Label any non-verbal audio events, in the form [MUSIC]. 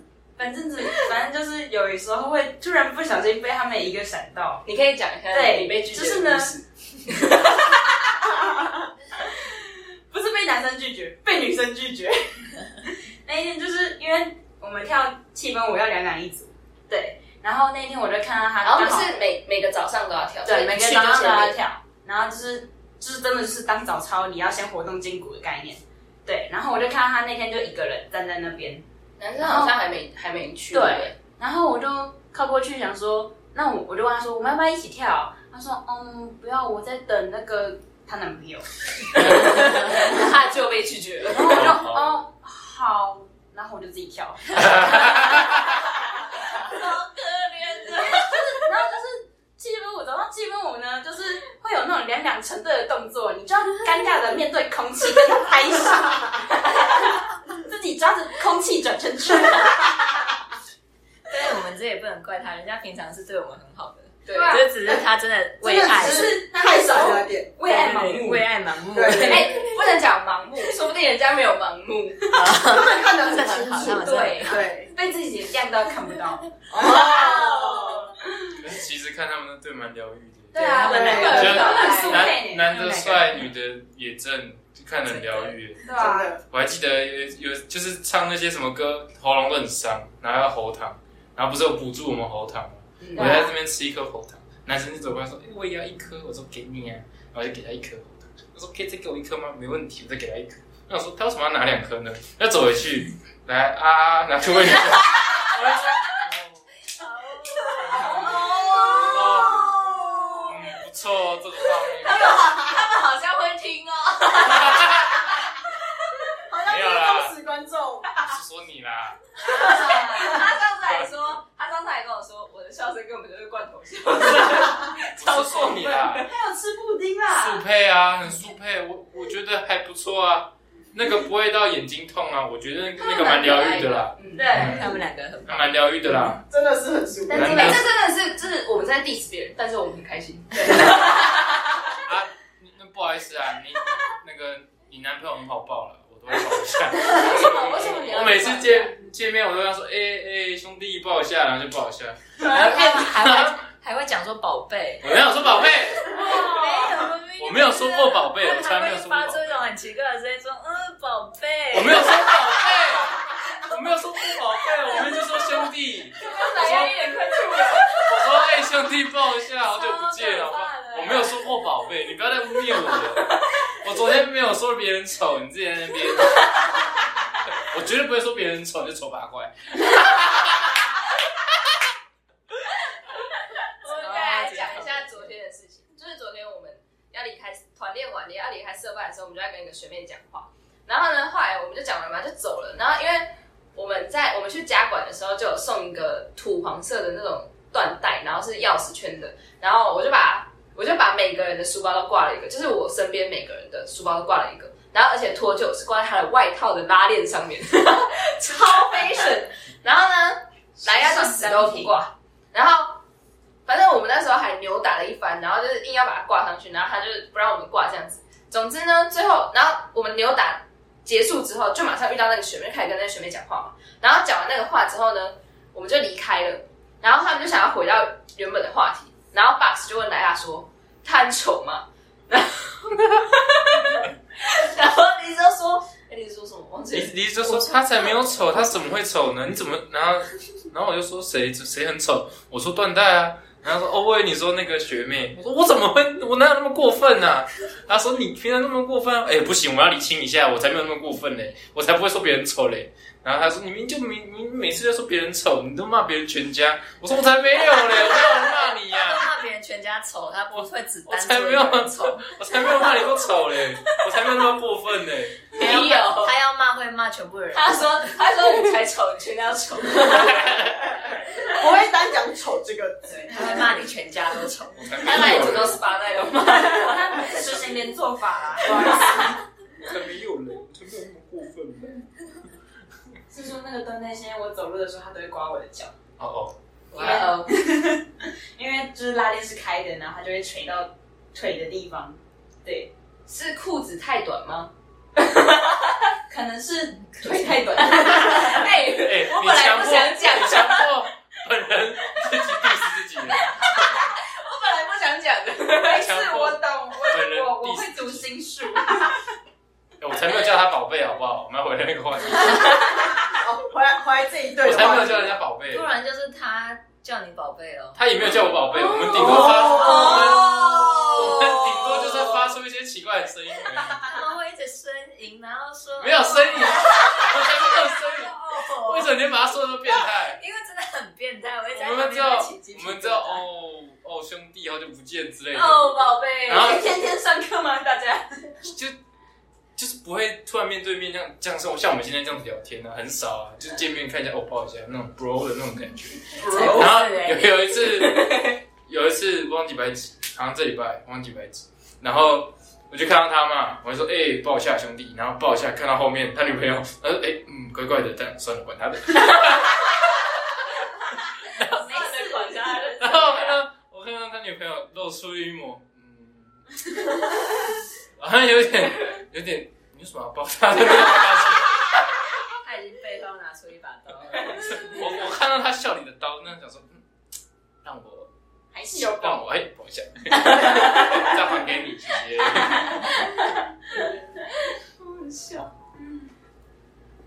反正只反正就是有时候会突然不小心被他们一个闪到，你可以讲一下对你被拒绝就是的呢故事。 [LAUGHS] 不是被男生拒绝，被女生拒绝。 [LAUGHS] 那一天就是因为我们跳气氛舞要两两一组，对，然后那一天我就看到他，然后我刚好们是每每个早上都要跳，所以对，你每个去早上之都要前跳，然后就是就是真的是当早操，你要先活动筋骨的概念。对，然后我就看到他那天就一个人站在那边，男生好像还没还没去。对然后我就靠过去想说，那我我就问他说，我们要不要一起跳？他说，嗯，不要，我在等那个她男朋友。然后他就被拒绝了。然后我就，哦，好，然后我就自己跳。 [LAUGHS] 好可怜啊的。 [LAUGHS] 然后就是气氛舞，然后气氛舞呢，就是会有那种两两成对的动作，你就要尴尬的面对空气，跟他拍手，自己抓着空气转圈圈。但是我们这也不能怪他，人家平常是对我们很好的，对对啊这只是他真的为真的爱只是那太那时少候了点，为爱盲目，为爱盲目，对哎、不能讲盲目，说不定人家没有盲目。他们看得真的很好，他很清楚，们真的对很好对，被自己亮到看不到。哦，可是其实看他们的对蛮疗愈的，对啊，他们两个觉人得都很素男昧，男的帅，女的也正，就看得很疗愈。对真吧？的，我还记得有有就是唱那些什么歌，喉咙都很伤，然后要喉糖，然后不是有补助我们喉糖吗？嗯我在这边吃一颗喉糖，男生就走过来说：“哎、我也要一颗。”我说：“给你啊。”然后我就给他一颗喉糖。他说：“可以再给我一颗吗？”没问题，我再给他一颗。那我说：“他为什么要拿两颗呢？”要走回去，来啊，拿去喂你。 [LAUGHS] 我就说哦哦，嗯，不错哦，这个画面。他们好像会听哦。好像没是有啦忠实观众，是说你啦，他上次还说，他上次还跟我说，我的笑声根本就是罐头笑声。不是说你啦，还有吃布丁速啦，配啊，很速配，我我觉得还不错啊，那个不会到眼睛痛啊，我觉得那个那个蛮疗愈的啦，嗯，对对。，他们两个很那蛮疗愈的啦，真的是很舒服但。是男哎、的这真的是，就是我们在 diss 别人，但是我们很开心。啊，那不好意思啊，你那个你男朋友很好抱了，我都会抱一 [LAUGHS] 下，为什么？为什么你要？我每次见见面我都要说，哎、哎、兄弟抱一下，然后就抱一下，然后他们还会还会讲说宝贝，我没有说宝 [LAUGHS] 贝，哦没有，我没有说过宝贝，我从他来们没还有会说过发宝出贝一，种很奇怪的声音，说嗯宝贝，我没有说宝贝，我没有说过宝贝，我们就说兄弟。哪样啊一脸快吐了？我说：“哎、兄弟，抱一下，好久不见啊了。”我没有说破宝贝，你不要再污蔑我了。我昨天没有说别人丑，你自己在那边。我绝对不会说别人丑，你就丑八怪。个学妹讲话。然后呢，后来我们就讲完嘛，就走了。然后因为我们在我们去家管的时候，就有送一个土黄色的那种缎带，然后是钥匙圈的。然后我就把我就把每个人的书包都挂了一个，就是我身边每个人的书包都挂了一个。然后而且脱臼是挂在他的外套的拉链上面， [LAUGHS] 超 fashion。然后呢，来亚就死都不挂。然后反正我们那时候还扭打了一番，然后就是硬要把它挂上去，然后他就不让我们挂这样子。总之呢，最后然后我们扭打结束之后，就马上遇到那个学妹，开始跟那个学妹讲话嘛。然后讲完那个话之后呢，我们就离开了。然后他们就想要回到原本的话题，然后 Box 就问莱亚说：“他很丑吗？” [LAUGHS] 然后然后你就说：“哎、你说什么？忘记你了。你就说他才没有丑，他怎么会丑呢？你怎么？然后然后我就说谁谁很丑？我说缎带啊。然后说哦喂，你说那个学妹，我说我怎么会？我哪有那么过分呢、啊？他说你平常那么过分、啊，哎不行，我要理清一下，我才没有那么过分嘞，我才不会说别人丑嘞。然后他说你明明就明明每次都说别人丑，你都骂别人全家。我说我才没有嘞，我没有骂你啊呀、他骂别人全家丑，他不会只单 [LAUGHS] 我说才一个没有 [LAUGHS] 人丑，我才没有骂你不丑嘞，我才没有那么过分嘞。没有他要骂会骂全部人。他说：“他说你才丑，你全家丑。” [LAUGHS] 不会单讲丑这个字，对，他会骂你全家都丑。我才他那没一有组嘞都，是八代的吗？他实行连坐法啦，不 [LAUGHS] 好意思我才没有嘞，我才没有那么过分嘞。是说那个缎带，现在我走路的时候，它都会刮我的脚，哦哦，哇哦， [LAUGHS] 因为就是拉链是开的，然后它就会垂到腿的地方。对，是裤子太短吗？ [LAUGHS] 可能是腿太短。 [LAUGHS] 哎，哎、我你本来强不迫想讲你强迫本人自己 diss 自己哎了。我本来不想讲的。没事，我懂，我我我会读心术。哎我才没有叫他宝贝，好不好？我们要回来那个话题，哦，回来回来这一对我的才没话有，叫人家宝贝突，然就是他叫你宝贝了，他也没有叫我宝贝，我们哦顶多发，我们我们顶多就是发出一些奇怪的声音而已，他们会一直呻吟，然后说没有声音，我才没有声音，哦为什么你把他说的那么变态？因为真的很变态，我一直在我们旁知边道起鸡，我皮们知疙道瘩。哦哦兄弟，好久不见之类的，哦，宝贝，然后天天上课吗？大家？就就是不会突然面对面这样这样说，像我们现在这样子聊天啊，很少啊，就见面看一下，哦抱一下那种 bro 的那种感觉。才不然后是欸有有一次，有一次忘记白纸，好像这礼拜忘记白纸，然后我就看到他嘛，我就说哎、抱一下兄弟，然后抱一下，看到后面他女朋友，他说哎、嗯怪怪的，但算了管他的。没事，管家人。然后我看到我看到他女朋友露出一抹嗯，好像有点有点你为什么要抱他的那种感觉。他已经背后拿出一把刀 [LAUGHS] 了，我我看到他笑里的刀，那想说，嗯，让我还是有让宝。我哎，抱一下，再还给你，谢谢。